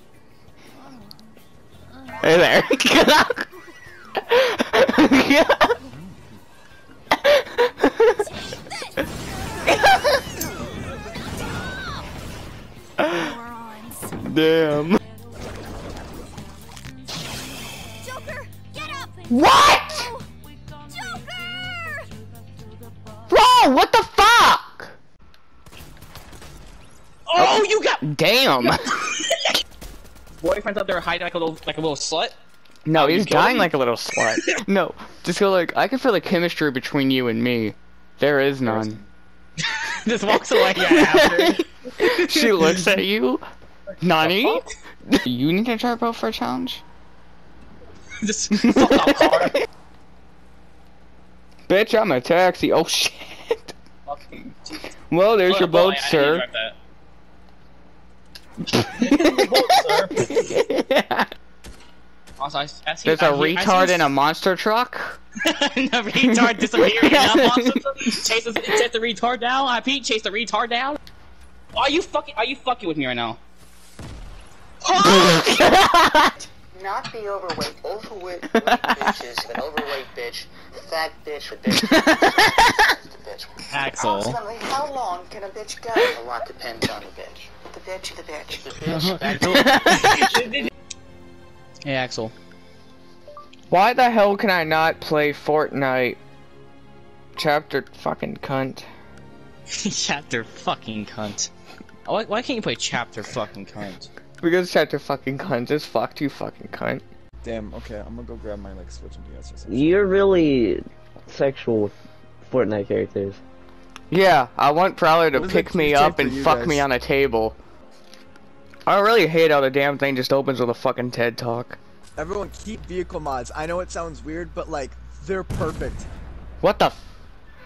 Hey there. Morons. Damn. Joker, get up! What? Joker! Bro, what the fuck? Oh, you got Damn. boyfriends out there hiding like a little like a little slut. No, you he's dying him? like a little slut. no, just go like, I can feel the chemistry between you and me. There is none. Just walks away after. she looks at you. Nani? you need a turbo for a challenge? Just fuck off, car. Bitch, I'm a taxi. Oh shit. Well, there's Hold your up, hold on, boat, I- I sir. need to drive that. Boat, sir. Also, I, I see, There's I a hear- I see retard in a monster truck. the retard disappearing. now, monster. chase, the, chase the retard down. I Pete, chase the retard down. Are you fucking? Are you fucking with me right now? Not the overweight, overweight bitches, an overweight bitch, fat bitch, a bitch, the bitch. Axel. Approximately how long can a bitch go? A lot depends on the bitch. The bitch, the bitch, the bitch. Hey, Axel. Why the hell can I not play Fortnite? Chapter fucking cunt. chapter fucking cunt. Why, why can't you play chapter fucking cunt? Because chapter fucking cunt just fucked you fucking cunt. Damn, okay, I'm gonna go grab my like switch and DS or something. You're really sexual with Fortnite characters. Yeah, I want Prowler to pick me up and fuck guys? me on a table. I don't really hate how the damn thing just opens with a fucking TED talk. Everyone keep vehicle mods. I know it sounds weird, but like, they're perfect. What the f-